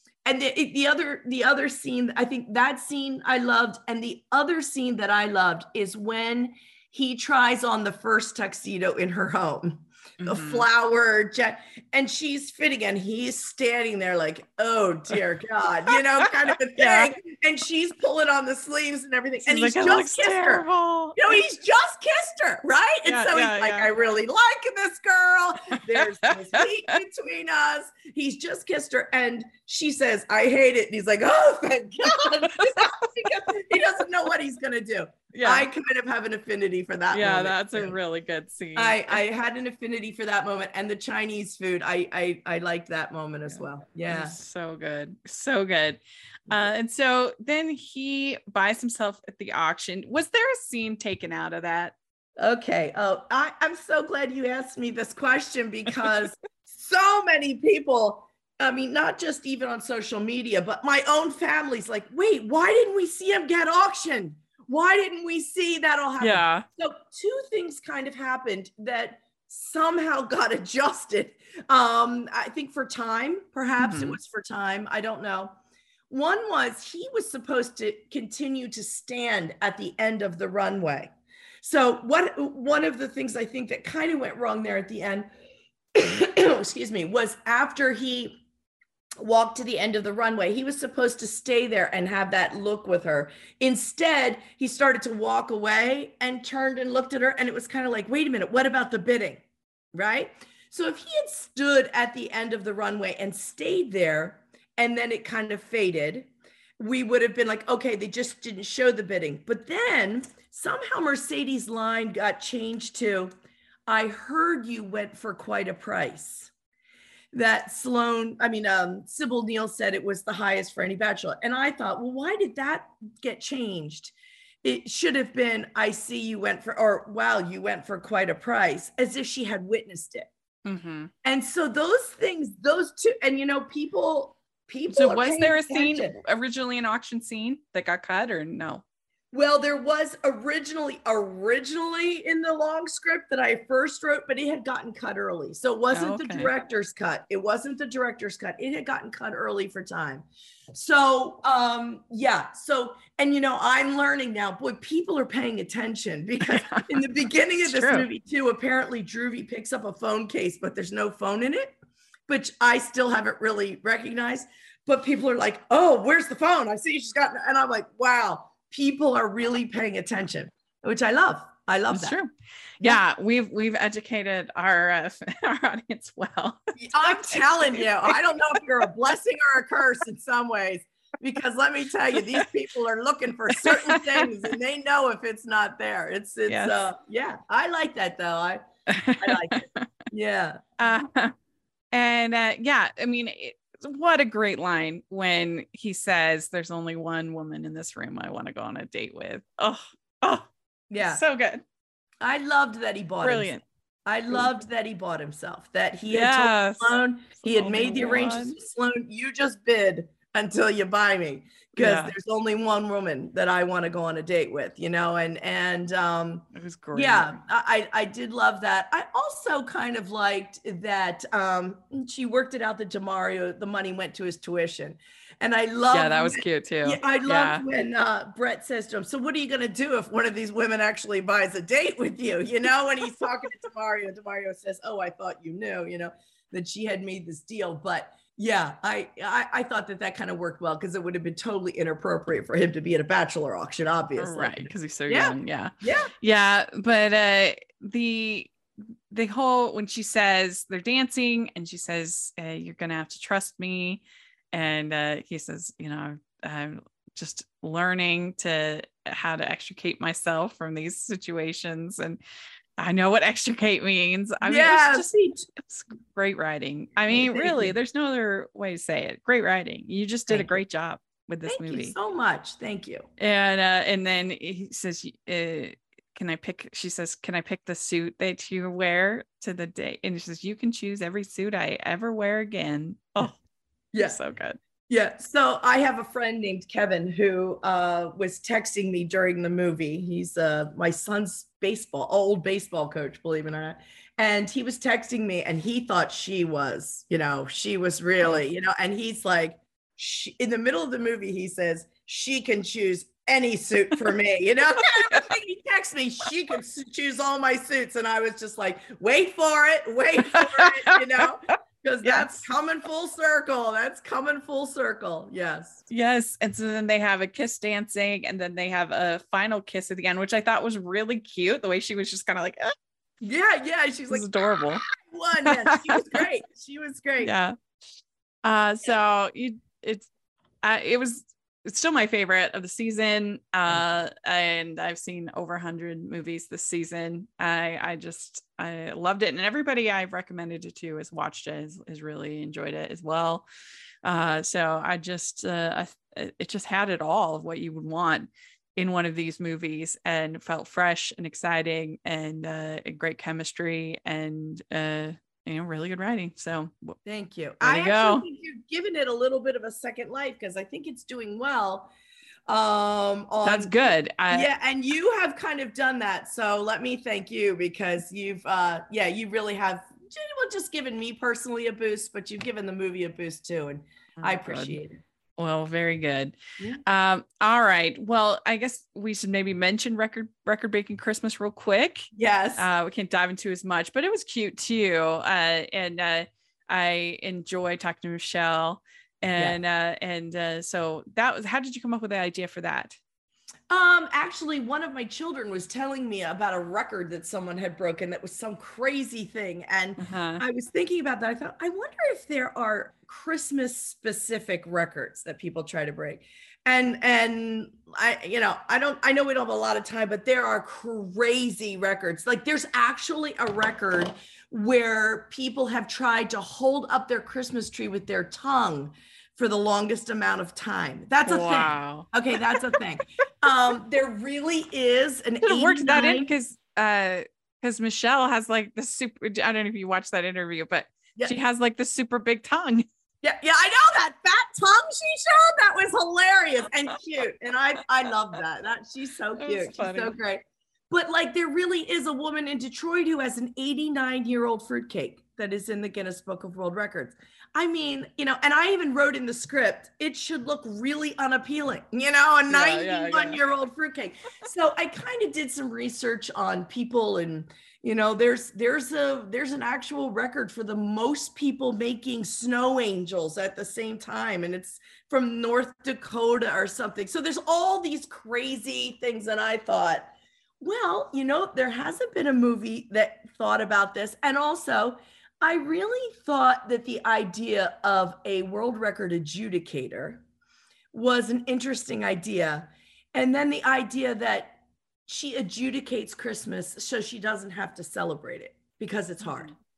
and the, the other the other scene i think that scene i loved and the other scene that i loved is when he tries on the first tuxedo in her home the Mhm. flower jet and she's fitting and he's standing there like oh dear god you know kind of a thing Yeah. and she's pulling on the sleeves and everything and he's like, just kissed her you know, he's just kissed her, right? And Yeah, so yeah, he's like. I really like this girl. There's this heat between us. He's just kissed her. And she says, I hate it. And he's like, Oh, thank God. He doesn't know what he's going to do. Yeah. I kind of have an affinity for that. yeah, that's a really good scene. I, I had an affinity for that moment and the Chinese food. I I, I liked that moment as well. Yeah. so good. So good. Uh, and so then he buys himself at the auction. Was there a scene taken out of that? Okay. Oh, I, I'm so glad you asked me this question because so many people, I mean, not just even on social media, but my own family's like, wait, why didn't we see him get auctioned? Why didn't we see that all happen? Yeah. So two things kind of happened that somehow got adjusted. Um, I think for time, perhaps it Mhm. was for time. I don't know. One was he was supposed to continue to stand at the end of the runway. So what one of the things I think that kind of went wrong there at the end, excuse me, was after he walked to the end of the runway, he was supposed to stay there and have that look with her. Instead, he started to walk away and turned and looked at her and it was kind of like, "Wait a minute, what about the bidding?" Right? So if he had stood at the end of the runway and stayed there and then it kind of faded, we would have been like, okay, they just didn't show the bidding. But then somehow Mercedes' line got changed to, I heard you went for quite a price. That Sloan, I mean, um, Sybil Neal said it was the highest for any bachelor. And I thought, well, why did that get changed? It should have been, I see you went for, or wow, you went for quite a price, as if she had witnessed it. Mhm. And so those things, those two, and you know, people, people. So was there a scene originally an auction scene that got cut or no? Well, there was originally originally in the long script that I first wrote, but it had gotten cut early. So it wasn't the Okay. director's cut. It wasn't the director's cut. It had gotten cut early for time. So um yeah, so and you know, I'm learning now, boy, people are paying attention because in the beginning of this true. movie too, apparently Drewvy picks up a phone case, but there's no phone in it, which I still haven't really recognized. But people are like, "Oh, where's the phone? I see she's got," and I'm like, "Wow, people are really paying attention," which I love. I love That's that. true. Yeah, we've we've educated our uh, our audience well. I'm telling you, I don't know if you're a blessing or a curse in some ways, because let me tell you, these people are looking for certain things and they know if it's not there. It's it's Yes. uh yeah, I like that though. I I like it. Yeah. Uh, and uh, yeah, I mean, it, what a great line when he says, "There's only one woman in this room I want to go on a date with." Oh, oh, Yeah. so good, I loved that he bought brilliant. himself. I loved that he bought himself. That he had Yes. told Sloan, he had made the arrangements with Sloan. You just bid until you buy me. Because Yeah. there's only one woman that I want to go on a date with, you know, and and um It was great. Yeah, I I did love that. I also kind of liked that um she worked it out that Demario the money went to his tuition, and I love yeah, that was cute too. Yeah, I Yeah. loved when uh, Brett says to him, "So what are you gonna do if one of these women actually buys a date with you?" You know, when he's talking to Demario, Demario says, "Oh, I thought you knew," you know, that she had made this deal, but. Yeah, I, I I thought that that kind of worked well because it would have been totally inappropriate for him to be at a bachelor auction, obviously. right because he's so Yeah. young. Yeah, Yeah. yeah. But uh, the the whole when she says they're dancing and she says uh, you're gonna have to trust me, and uh, he says, you know, I'm just learning to how to extricate myself from these situations and. I know what extricate means. I mean, yeah, it's just it's great writing. I mean, thank really, you. there's no other way to say it. Great writing. You just did a Thank you. great job with this Thank movie you so much. Thank you. and uh and then he says uh, can i pick she says can i pick the suit that you wear to the day and he says you can choose every suit i ever wear again oh Yeah. so good Yeah. So I have a friend named Kevin who uh, was texting me during the movie. He's uh, my son's baseball, old baseball coach, believe it or not. And he was texting me and he thought she was, you know, she was really, you know, and he's like, she, in the middle of the movie, he says, she can choose any suit for me, you know? he texts me, she can choose all my suits. And I was just like, wait for it, wait for it, you know? Because that's coming full circle. That's coming full circle. Yes. yes and so then they have a kiss dancing and then they have a final kiss at the end which i thought was really cute the way she was just kind of like "Ah, Yeah, yeah. She's like adorable one. Yeah, she was great. She was great. yeah uh so you it's uh, it was it's still my favorite of the season uh and i've seen over 100 movies this season. I i just i loved it and everybody i've recommended it to has watched it has, has really enjoyed it as well. Uh so i just uh I, it just had it all of what you would want in one of these movies and felt fresh and exciting and uh and great chemistry and uh you know really good writing so Thank you. I actually go. think you've given it a little bit of a second life because I think it's doing well. Um, on that's good I, yeah, and you have kind of done that. So let me thank you because you've uh yeah, you really have well just given me personally a boost, but you've given the movie a boost too. And I Oh, good. appreciate it. Well, very good. Yeah. Um, all right. Well, I guess we should maybe mention record record breaking Christmas real quick. Yes. Uh, we can't dive into as much, but it was cute too. Uh, and uh, I enjoy talking to Michelle. And uh, and uh, so that was how did you come up with the idea for that? Um, actually, one of my children was telling me about a record that someone had broken that was some crazy thing. And Uh-huh. I was thinking about that. I thought, I wonder if there are Christmas specific records that people try to break. And and I, you know, I don't I know we don't have a lot of time, but there are crazy records. Like there's actually a record where people have tried to hold up their Christmas tree with their tongue for the longest amount of time. That's a thing. wow. Okay, that's a thing. um, there really is an worked that in because uh because Michelle has like the super I don't know if you watched that interview, but Yeah. she has like the super big tongue. Yeah, yeah, I know that fat tongue she showed. That was hilarious and cute, and I I love that. That she's so cute. She's so great. But like, there really is a woman in Detroit who has an 89 year old fruitcake that is in the Guinness Book of World Records. I mean, you know, and I even wrote in the script, it should look really unappealing, you know, a Yeah, yeah, 91 yeah. year old fruitcake. So I kind of did some research on people and you know there's there's a there's an actual record for the most people making snow angels at the same time and it's from north dakota or something so there's all these crazy things that i thought Well, you know, there hasn't been a movie that thought about this. And also, I really thought that the idea of a world record adjudicator was an interesting idea. And then the idea that she adjudicates Christmas so she doesn't have to celebrate it because it's hard.